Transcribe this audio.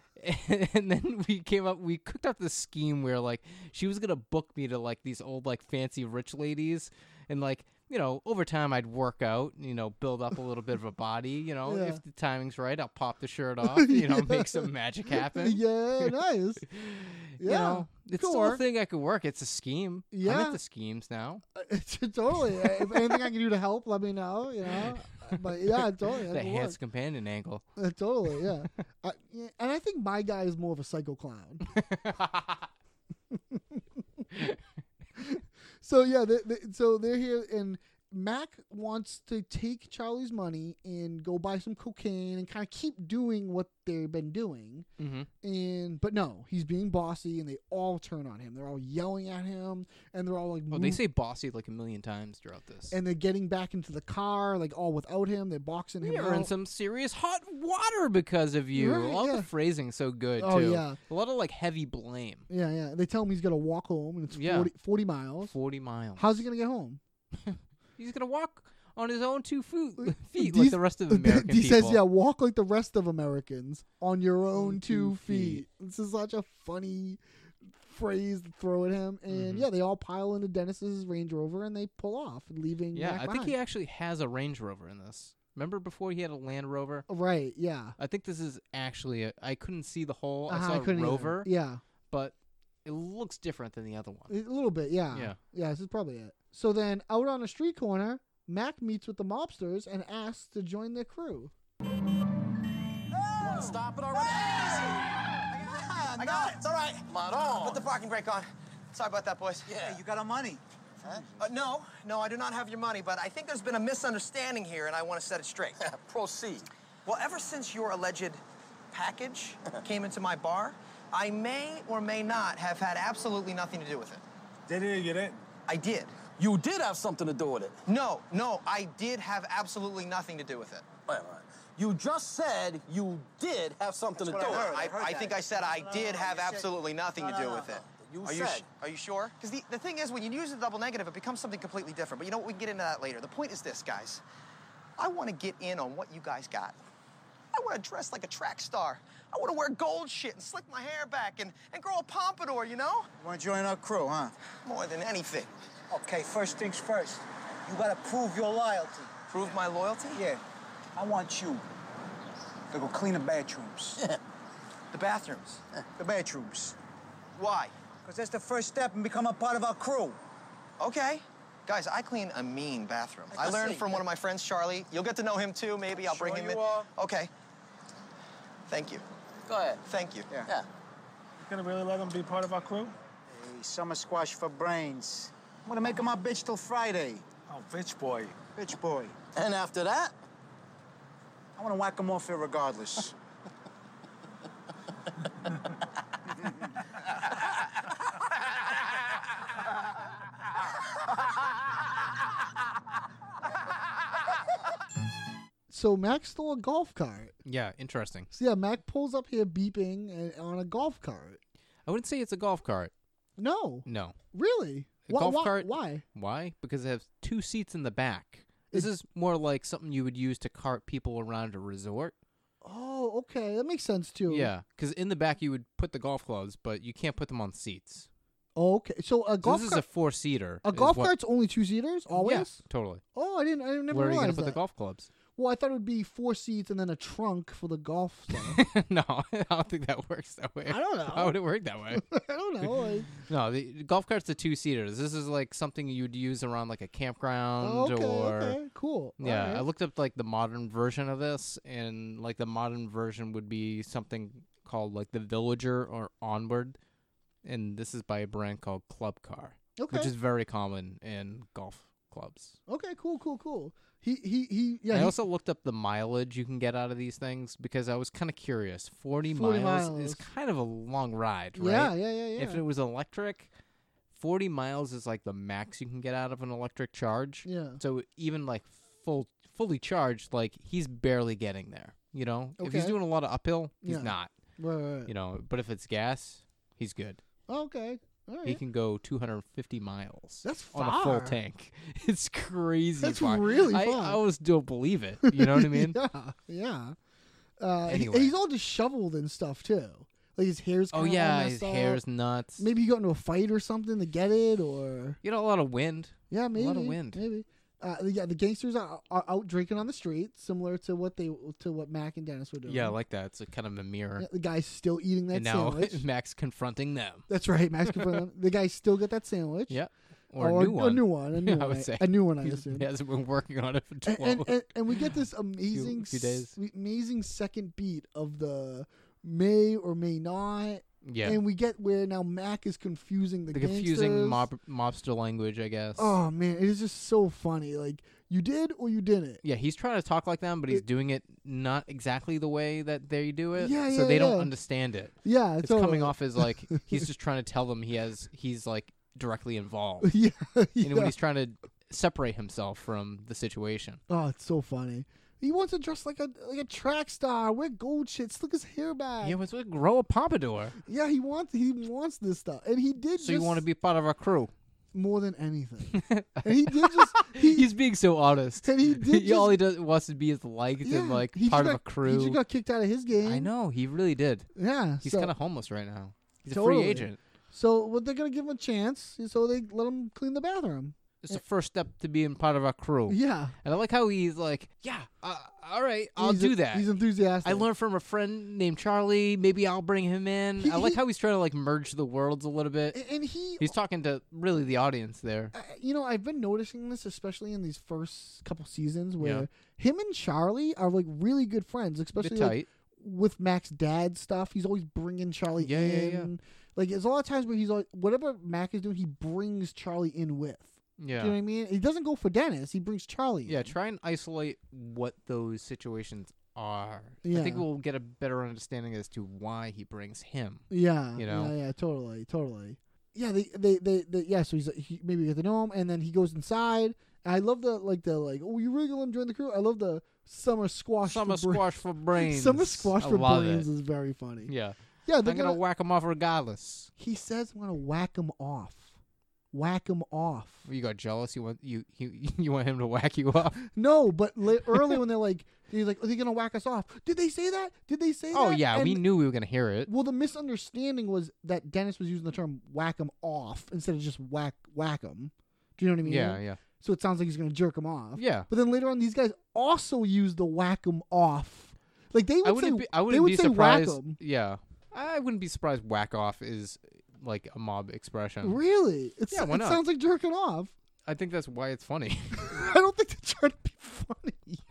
and then we came up we cooked up this scheme where like she was gonna book me to like these old like fancy rich ladies and like you know over time i'd work out you know build up a little bit of a body you know Yeah. if the timing's right i'll pop the shirt off you know make some magic happen yeah, nice. you yeah, know it's still sure. a thing i could work it's a scheme i'm Yeah. at the schemes now totally. uh, If anything I can do to help, let me know. You know, Uh, but yeah, totally. the that could work. hands companion angle Uh, totally, yeah. I, yeah. And I think my guy is more of a psycho clown. so yeah, the, the, so they're here, and Mac wants to take Charlie's money and go buy some cocaine and kind of keep doing what they've been doing. hmm And but no, he's being bossy, and they all turn on him. They're all yelling at him, and they're all like, oh they move- say bossy like a million times throughout this and they're getting back into the car like all without him. They're boxing him. We are in out. some serious hot water because of you. Right, All yeah. the phrasing's so good Oh, too. yeah. A lot of like heavy blame. Yeah, yeah. They tell him he's got to walk home, and it's Yeah. 40, 40 miles. Forty miles. How's he gonna get home? He's gonna walk on his own two foo- feet like the rest of the Dee- American Dee people. says, "Yeah, walk like the rest of Americans on your own two, feet. feet. This is such a funny phrase to throw at him, and Mm-hmm. yeah, they all pile into Dennis's Range Rover and they pull off, leaving. Yeah, Mac I think behind. he actually has a Range Rover in this. Remember before he had a Land Rover? Right. Yeah. I think this is actually a, I couldn't see the whole. Uh-huh, I saw a couldn't either. Rover, Yeah. Mm. but it looks different than the other one. A little bit, yeah. Yeah. this is probably it. So then, out on a street corner, Mac meets with the mobsters and asks to join their crew. Stop it already. Ah, I got no, it. It's all right. Come on. Put the parking brake on. Sorry about that, boys. Hey, you got our money. Uh, no, no, I do not have your money, but I think there's been a misunderstanding here, and I want to set it straight. Proceed. well, ever since your alleged package came into my bar, I may or may not have had absolutely nothing to do with it. Did it or you didn't? I did. You did have something to do with it. No, no, I did have absolutely nothing to do with it. Wait, wait. You just said you did have something No, to do with it. I, I think I said I No, no, did no, have you said- absolutely nothing No, to no, do no, with no. it. You are you said- are you sure? Because the, the thing is, when you use the double negative, it becomes something completely different. But you know what? We can get into that later. The point is this, guys. I want to get in on what you guys got. I want to dress like a track star. I want to wear gold shit and slick my hair back and, and grow a pompadour, you know? Want to join our crew, huh? More than anything. Okay, first things first. You gotta prove your loyalty. Prove my loyalty? Yeah, I want you to go clean the bathrooms. The bathrooms. the bathrooms. Why? Because that's the first step in becoming part of our crew. Okay. Guys, I clean a mean bathroom. I, can learned see. from one of my friends, Charlie. You'll get to know him too. Maybe I'll Sure bring him you in. will. Okay. Thank you. Go ahead. Thank you. Yeah. Yeah. Gonna really let him be part of our crew? Hey, summer squash for brains. I'm gonna make him my bitch till Friday. Oh, bitch boy. Bitch boy. And after that, I wanna whack him off here regardless. So Mac stole a golf cart. Yeah, interesting. So yeah, Mac pulls up here beeping and, on a golf cart. I wouldn't say it's a golf cart. No, No. really. A Why- golf why- cart. Why? Why? Because it has two seats in the back. This is more like something you would use to cart people around a resort. Oh, okay, that makes sense too. Yeah, because in the back you would put the golf clubs, but you can't put them on seats. Oh, okay, so a So golf this is cart. a four seater. A golf cart's only two seaters, always. Yeah, totally. Oh, I didn't. I never Where are you realized gonna put that. the golf clubs? Well, I thought it would be four seats and then a trunk for the golf stuff. no, I don't think that works that way. I don't know. How would it work that way? I don't know. Like, no, the the golf cart's a two seater. This is like something you'd use around like a campground oh, okay, or. okay, cool. Yeah, I alright. looked up like the modern version of this, and like the modern version would be something called like The Villager or Onward, and this is by a brand called Club Car, Okay. which is very common in golf clubs. okay. Cool. Cool. Cool. He he he. Yeah. I he- also looked up the mileage you can get out of these things because I was kind of curious. 40, 40 miles, miles. is kind of a long ride, right? yeah, yeah. Yeah. Yeah. If it was electric, 40 miles is like the max you can get out of an electric charge. Yeah. So even like full fully charged, like he's barely getting there. You know, if he's Okay. doing a lot of uphill, he's Yeah. not. Right. right, You right. know, but if it's gas, he's good. Okay. All right. He can go 250 miles. That's on a full far. tank. It's crazy. That's far. really I, far. I almost don't believe it. You know what I mean? yeah. Yeah. Uh, he- Anyway. he's all disheveled and stuff too. Like his hair's. Oh kinda all yeah, messed his up. hair's nuts. Maybe he got into a fight or something to get it, or You know, a lot of wind. yeah, maybe lot of wind. Maybe. Uh, yeah, the gangsters are, are out drinking on the street, similar to what they to what Mac and Dennis were doing. Yeah, I like that. It's a kind of a mirror. Mm-hmm. Yeah, the guy's still eating that and now sandwich. Max confronting them. That's right, Max confirmed. The guy still got that sandwich. Yeah, or Oh, a new one. A new one. A new I one. would I- say. A new one. I He's- assume. He hasn't been working on it for A- too long. and, and, and we get this amazing, few s- days. amazing second beat of the may or may not, yeah, and we get where now Mac is confusing the, the confusing gangsters. mob mobster language, I guess. Oh man, it is just so funny. Like you did or you didn't. Yeah, he's trying to talk like them, but he's It- doing it not exactly the way that they do it. Yeah, so yeah, they don't yeah. understand it. Yeah, It's coming totally. off as like he's just trying to tell them he has he's like directly involved. yeah, yeah. You know, when he's trying to separate himself from the situation. oh, it's so funny. He wants to dress like a like a track star, wear gold shit, slick his hair back. Yeah, what's with grow a pompadour? Yeah, he wants he wants this stuff, and he did. So you want to be part of our crew? more than anything, and he did just he, He's being so honest. and he did. Just, all he does wants to be is liked yeah, and like he part just of got, a crew. He just got kicked out of his game. I know he really did. Yeah, He's so, kind of homeless right now. He's a Totally. free agent. so well, they're gonna give him a chance, so they let him clean the bathroom. It's the first step to being part of our crew. Yeah, And I like how he's like, yeah, uh, all right, I'll He's- do that. He's enthusiastic. I learned from a friend named Charlie. Maybe I'll bring him in. He- I like he- how he's trying to like merge the worlds a little bit. A- and he. He's talking to really the audience there. I- you know, I've been noticing this, especially in these first couple seasons, Yeah. where him and Charlie are like really good friends, especially like, tight. with Mac's dad stuff. He's always bringing Charlie Yeah, yeah, in. yeah. Like there's a lot of times where he's like, whatever Mac is doing, he brings Charlie in with. Yeah. Do you know what I mean? He doesn't go for Dennis. He brings Charlie. Yeah, in. try and isolate what those situations are. I think Yeah. we'll get a better understanding as to why he brings him. Yeah, You know? yeah, yeah, totally, totally. Yeah, they, they, they, they yeah. So he's he, maybe you get to know him, and then he goes inside. And I love the like the like. Oh, you really gonna let him join the crew? I love the summer squash. Summer for bra- squash for brains. Summer squash I for love brains it. is very funny. Yeah. yeah. I'm They're going to gonna. whack him off regardless. he says, "I'm gonna whack him off, whack him off." You got jealous? You want you you, you want him to whack you off? No, but li- early when they're like, he's like, "Are they gonna whack us off?" Did they say that? Did they say that? Oh yeah, we And- knew we were going to hear it. Well, the misunderstanding was that Dennis was using the term "whack him off" instead of just "whack whack him." Do you know what I mean? Yeah, yeah. So it sounds like he's gonna jerk him off. Yeah. But then later on, these guys also use the "whack him off." Like they would I wouldn't say, be, I they wouldn't would be say surprised. "whack him." Yeah. I wouldn't be surprised whack off is like a mob expression. Really? It's, Yeah, why it not? sounds like jerking off. I think that's why it's funny. I don't think they're trying to be funny.